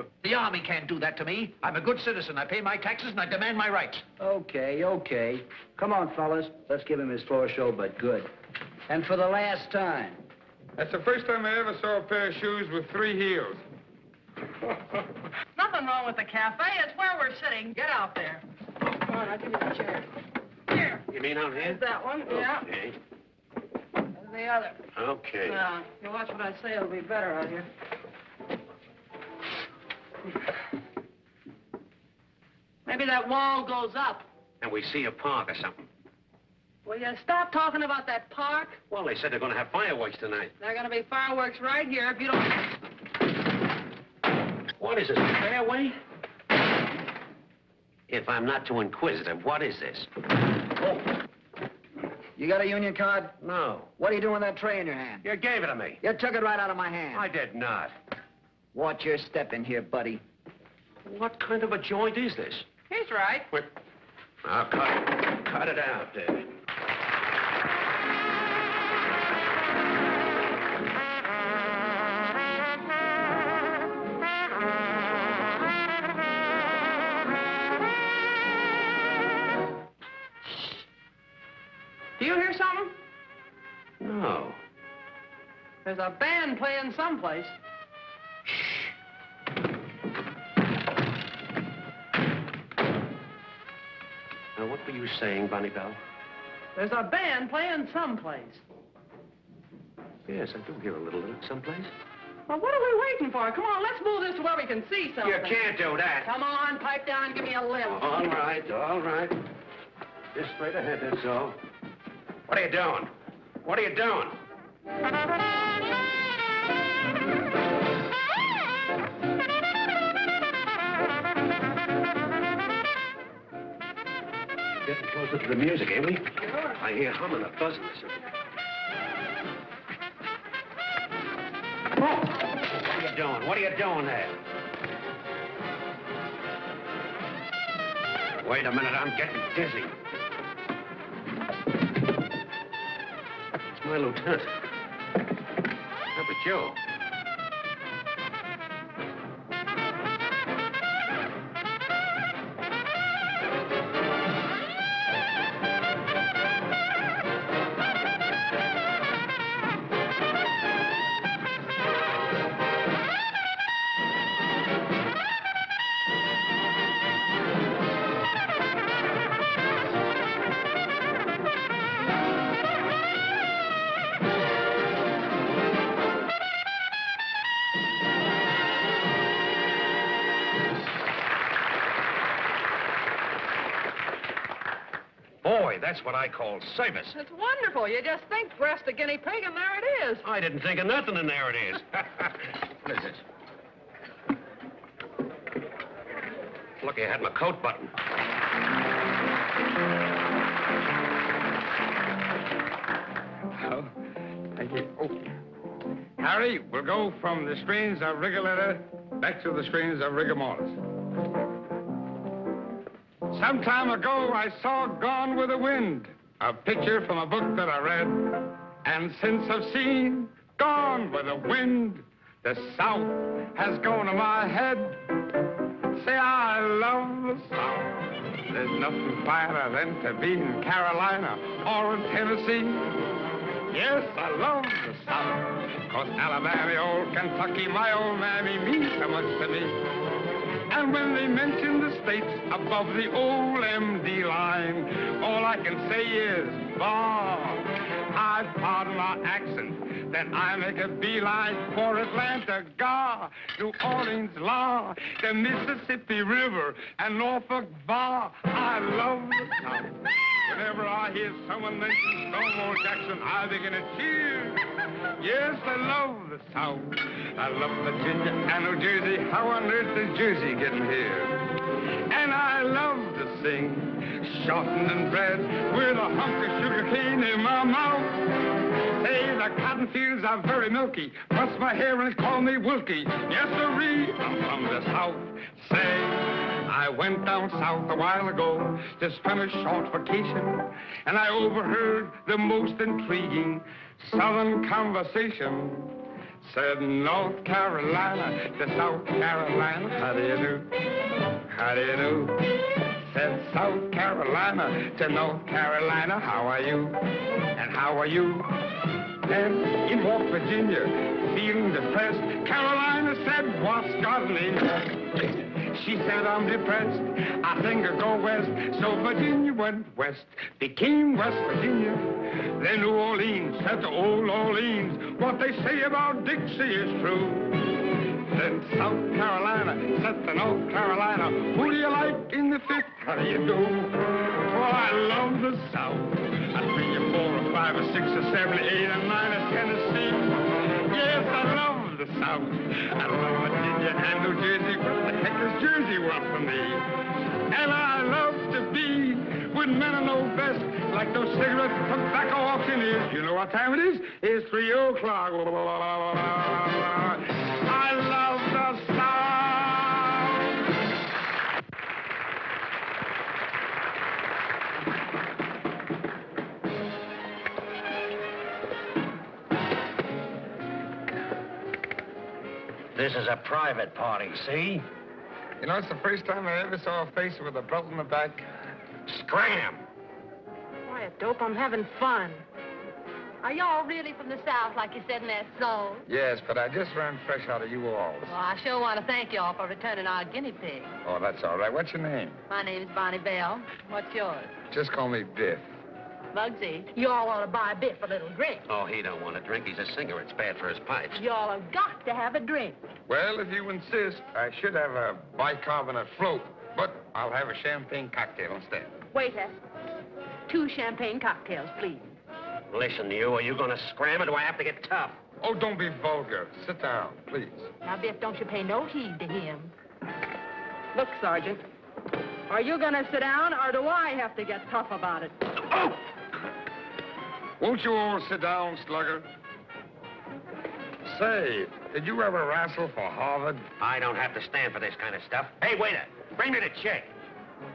The Army can't do that to me. I'm a good citizen. I pay my taxes and I demand my rights. Okay, okay. Come on, fellas. Let's give him his floor show, but good. And for the last time. That's the first time I ever saw a pair of shoes with three heels. Nothing wrong with the cafe. It's where we're sitting. Get out there. Come on, I'll give you the chair. Here. You mean out here? There's that one. Yeah. Okay. There's the other. Okay. Now, if you watch what I say, it'll be better out here. Maybe that wall goes up. And we see a park or something. Will you stop talking about that park? Well, they said they're going to have fireworks tonight. There are going to be fireworks right here if you don't... What is this, a fairway? If I'm not too inquisitive, what is this? Oh. You got a union card? No. What are you doing with that tray in your hand? You gave it to me. You took it right out of my hand. I did not. Watch your step in here, buddy. What kind of a joint is this? He's right. Now, cut it. Cut it out there. Something? No. There's a band playing someplace. Now, what were you saying, Bonnie Bell? There's a band playing someplace. Yes, I do hear a little of it someplace. Well, what are we waiting for? Come on, let's move this to where we can see something. You can't do that. Come on, pipe down, and give me a lift. All right, all right. Just straight ahead, that's all. What are you doing? What are you doing? Getting closer to the music, ain't we? I hear humming or buzzing or. What are you doing? What are you doing there? Wait a minute, I'm getting dizzy. My lieutenant. Herbert Joe. What I call. It's wonderful. You just think breast a guinea pig, and there it is. I didn't think of nothing, and there it is. what is this? Lucky I had my coat button. Oh, thank you. Oh. Harry, we'll go from the strains of Rigoletto back to the strains of rigor mortis. Some time ago, I saw Gone with the Wind, a picture from a book that I read. And since I've seen Gone with the Wind, the South has gone to my head. Say, I love the South. There's nothing finer than to be in Carolina or in Tennessee. Yes, I love the South. Cause Alabama, old Kentucky, my old mammy means so much to me. And when they mention the states above the old MD line, all I can say is, bah. I pardon my accent, then I make a beeline for Atlanta, Ga, New Orleans, La, the Mississippi River, and Norfolk, Bar. I love the South. Whenever I hear someone mention Stonewall Jackson, I begin to cheer. Yes, I love the South. I love Virginia and New Jersey. How on earth is Jersey getting here? And I love to sing, shortened and bred, with a hunk of sugar cane in my mouth. Say the cotton fields are very milky. Brush my hair and call me Wilkie. Yes, sirree, I'm from the South. Say, I went down south a while ago to spend a short vacation, and I overheard the most intriguing southern conversation. Said North Carolina to South Carolina, how do you do? How do you do? Said South Carolina to North Carolina, how are you? And how are you? And in walked Virginia, feeling depressed. Carolina said, what's got me? She said, I'm depressed. I think I'll go west. So Virginia went west, became West Virginia. Then New Orleans said to old Orleans, what they say about Dixie is true. Then South Carolina to North Carolina, who do you like in the fifth? How do you do? Oh, I love the South. A three or four or five or six or seven, eight or nine or Tennessee. Yes, I love the South. I love Virginia and New Jersey. What the heck does Jersey want from me? And I love to be with men who know best, like those cigarette tobacco auctioneers. You know what time it is? It's three o'clock. This is a private party, see? You know, it's the first time I ever saw a face with a belt in the back. Scram! Quiet, Dope. I'm having fun. Are y'all really from the South, like you said in that song? Yes, but I just ran fresh out of you all. Well, I sure want to thank y'all for returning our guinea pig. Oh, that's all right. What's your name? My name is Bonnie Bell. What's yours? Just call me Biff. Bugsy. Y'all ought to buy a Biff a little drink. Oh, he don't want to drink. He's a singer. It's bad for his pipes. Y'all have got to have a drink. Well, if you insist, I should have a bicarbonate float, but I'll have a champagne cocktail instead. Waiter, two champagne cocktails, please. Listen, to you, are you going to scram or do I have to get tough? Oh, don't be vulgar. Sit down, please. Now, Biff, don't you pay no heed to him. Look, Sergeant, are you going to sit down, or do I have to get tough about it? Oh! Won't you all sit down, slugger? Say, did you ever wrestle for Harvard? I don't have to stand for this kind of stuff. Hey, waiter, bring me the check.